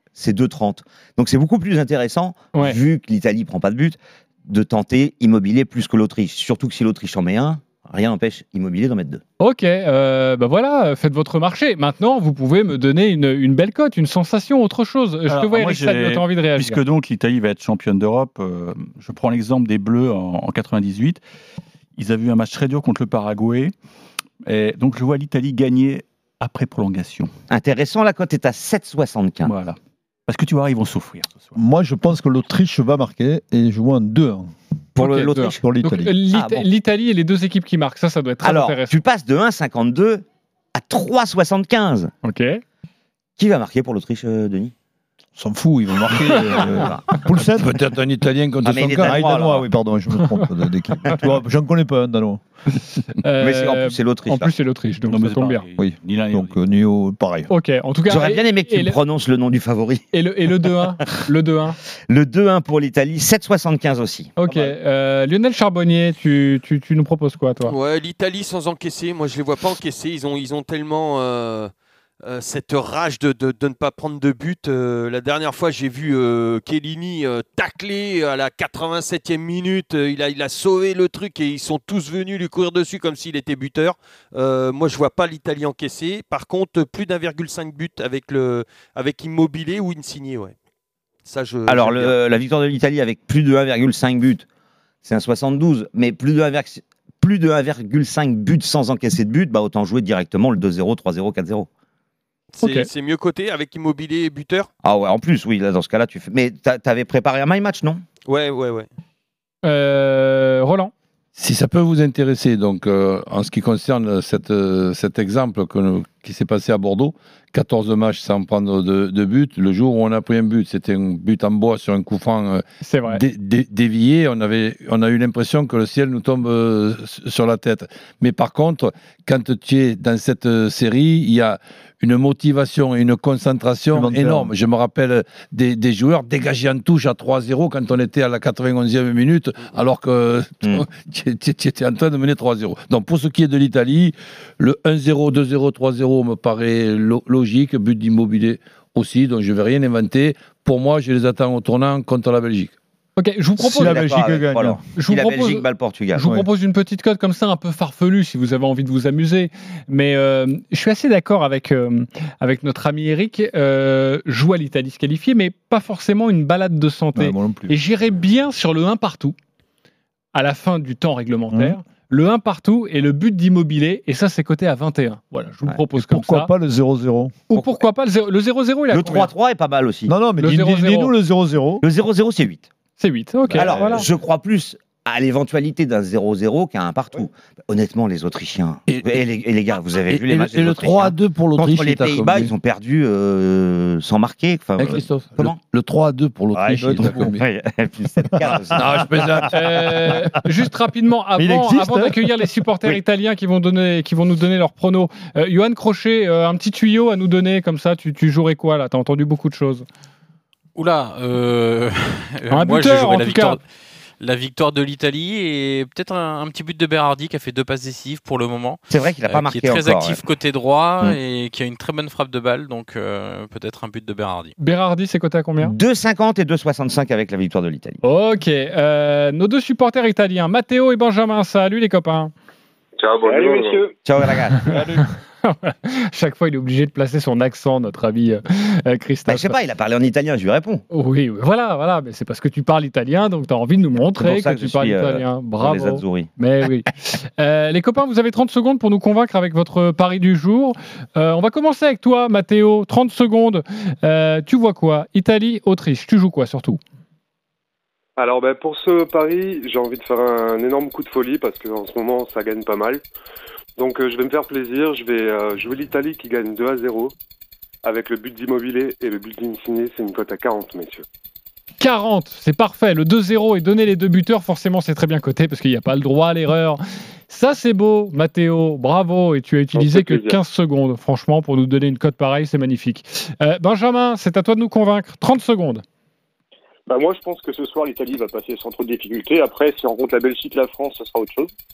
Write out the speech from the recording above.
c'est 2,30. Donc, c'est beaucoup plus intéressant, Ouais. vu que l'Italie prend pas de but de tenter Immobilier plus que l'Autriche. Surtout que si l'Autriche en met un, rien n'empêche Immobilier d'en mettre deux. Ok, euh, bah voilà, faites votre marché. Maintenant, vous pouvez me donner une, une belle cote, une sensation, autre chose. Je Alors, te vois, moi, Eric Salio, j'ai- t'as envie de réagir. Puisque donc l'Italie va être championne d'Europe, euh, je prends l'exemple des Bleus en, en 98. Ils avaient eu un match très dur contre le Paraguay. Et donc je vois l'Italie gagner après prolongation. Intéressant, la cote est à 7,75. Voilà. Parce que tu vois, ils vont souffrir ce soir. Moi, je pense que l'Autriche va marquer et je vois un 2 Pour Ok, le- l'Autriche. pour Donc, l'Italie. Euh, l'It- Ah, bon. l'Italie et les deux équipes qui marquent, ça, ça doit être très Alors, intéressant. tu passes de 1,52 à 3,75. Ok. Qui va marquer pour l'Autriche, euh, Denis On s'en fout, ils vont marquer. euh, Poulsen Peut-être un Italien contre Ah, mais son il est camp. Ah, Danois, Danois, alors. oui, pardon, je me trompe de- d'équipe. Tu vois, J'en connais pas un Danois. Mais c'est- en plus, c'est l'Autriche. Euh, En là. plus, c'est l'Autriche, donc Non, mais ça c'est tombe pas- bien. Oui. Ni l'un ni l'autre. Donc, euh, Nio, pareil. Ok, en tout cas. J'aurais et- bien aimé que et tu me le- prononces le nom du favori. Et le, et le 2-1 Le 2-1. Le 2-1 pour l'Italie, 7,75 aussi. Ok. euh, Lionel Charbonnier, tu, tu, tu nous proposes quoi, toi Ouais, l'Italie sans encaisser. Moi, je les vois pas encaisser. Ils ont, ils ont tellement euh, euh, cette rage de, de- de ne pas prendre de but. Euh, la dernière fois, j'ai vu euh, Chiellini euh, tacler à la 87e minute. Euh, il, a, il a sauvé le truc et ils sont tous venus lui courir dessus comme s'il était buteur. Euh, moi, je vois pas l'Italie encaisser. Par contre, plus d'1,5 but avec, le, avec Immobilier ou Insigné. Ouais. Ça, Euh, je, Alors, j'aime le- bien. la victoire de l'Italie avec plus de 1,5 buts, c'est un 72, mais plus de 1,5 plus de 1,5 buts sans encaisser de but, bah autant jouer directement le 2-0, 3-0, 4-0. c'est c'est mieux côté avec Immobilier et buteur Ah ouais, en plus, oui, là, dans ce cas-là, tu fais. Mais t'a- t'avais préparé un my match, non Ouais, ouais, ouais. Roland Si ça peut vous intéresser, donc euh, en ce qui concerne cette, euh, cet exemple que nous- qui s'est passé à Bordeaux, 14 matchs sans prendre de, de but, le jour où on a pris un but, c'était un but en bois sur un coup franc euh, dé- dé- dévié, on, avait, on a eu l'impression que le ciel nous tombe euh, s- sur la tête. Mais par contre, quand tu es dans cette euh, série, il y a une motivation et une concentration Supplémentaire. énorme. Je me rappelle des, des joueurs dégagés en touche à 3-0 quand on était à la 91e minute, alors que tu tu- tu étais en train de mener 3-0. Donc pour ce qui est de l'Italie, le 1-0, 2-0, 3-0 me paraît lo- logique, but d'immobilier aussi, donc je ne vais rien inventer. Pour moi, je les attends au tournant contre la Belgique. Ok, je vous propose. Si la Belgique gagne, hein. alors. Je Si vous la propose- Belgique bat le Portugal. Je vous Ouais. propose une petite cote comme ça, un peu farfelue, si vous avez envie de vous amuser. Mais euh, je suis assez d'accord avec, euh, avec notre ami Eric. Euh, joue à l'Italie se qualifier, mais pas forcément une balade de santé. Ouais, moi non plus. Et j'irai bien sur le 1 partout, à la fin du temps réglementaire. Le 1 partout et le but d'immobilier. Et ça, c'est coté à 21. Voilà, je vous le propose comme Pourquoi ça. pas le 0-0 Ou pourquoi pas le 0 le 0-0 il a Le combien 3-3 est pas mal aussi. Non, non, mais Ah Le dis- dis- 0-0. dis-nous le 0-0. Le 0-0, c'est 8. C'est 8, ok. Alors, voilà. je crois plus à l'éventualité d'un 0-0 qu'à un partout. Bah, Honnêtement, les Autrichiens. Et, les, et les gars, vous avez et- vu les et matchs le- et des le Autrichiens. 3-2 pour l'Autriche, Contre les c'est à Pays-Bas, combien ils ont perdu euh, sans marquer. Enfin, Eh, euh, Christophe, le- comment le, 3-2 pour l'Autriche, Ouais, il est à combien ouais, plus 7-4 aussi. Non, je plaisante. Euh, juste rapidement, Mais il avant, existe, avant hein d'accueillir les supporters Oui. italiens qui vont, donner, qui vont nous donner leurs pronos, euh, Johan Crochet, euh, un petit tuyau à nous donner, comme ça, tu, tu jouerais quoi là T'as entendu beaucoup de choses. Oula, euh, moi Un buteur, je jouerais en la tout victoire, cas. la victoire de l'Italie et peut-être un, un petit but de Berardi qui a fait deux passes décisives pour le moment. Euh, C'est vrai qu'il a pas marqué Qui est très encore, actif ouais. côté droit Mm. et qui a une très bonne frappe de balle, donc euh, peut-être un but de Berardi. Berardi, c'est coté à combien 2,50 et 2,65 avec la victoire de l'Italie. Ok, euh, nos deux supporters italiens, Matteo et Benjamin, salut les copains. Ciao, bonjour. Salut, messieurs. Ciao, ragazzi. Chaque fois, il est obligé de placer son accent, notre ami euh, euh, Christophe. Bah, je sais pas, il a parlé en italien, je lui réponds. Oui, oui, voilà, voilà, mais c'est parce que tu parles italien, donc tu as envie de nous montrer pour ça que, que tu je parles suis, euh, italien. dans Bravo. les Azzurri. Mais oui. Euh, les copains, vous avez 30 secondes pour nous convaincre avec votre pari du jour. Euh, on va commencer avec toi, Matteo. 30 secondes. Euh, tu vois quoi Italie, Autriche. Tu joues quoi surtout Alors ben, pour ce pari, j'ai envie de faire un énorme coup de folie parce qu'en ce moment ça gagne pas mal. Donc euh, je vais me faire plaisir, je vais euh, jouer l'Italie qui gagne 2 à 0 avec le but d'immobilier et le but d'insigné, c'est une cote à 40 messieurs. 40, c'est parfait. Le 2-0 et donner les deux buteurs, forcément, c'est très bien coté parce qu'il n'y a pas le droit à l'erreur. Ça, c'est beau, Matteo. Bravo. Et tu as utilisé fait que plaisir. 15 secondes, franchement, pour nous donner une cote pareille. C'est magnifique. Euh, Benjamin, c'est à toi de nous convaincre. 30 secondes. Bah moi, je pense que ce soir, l'Italie va passer sans trop de difficultés. Après, si on rencontre la Belgique, la France, ce sera autre chose.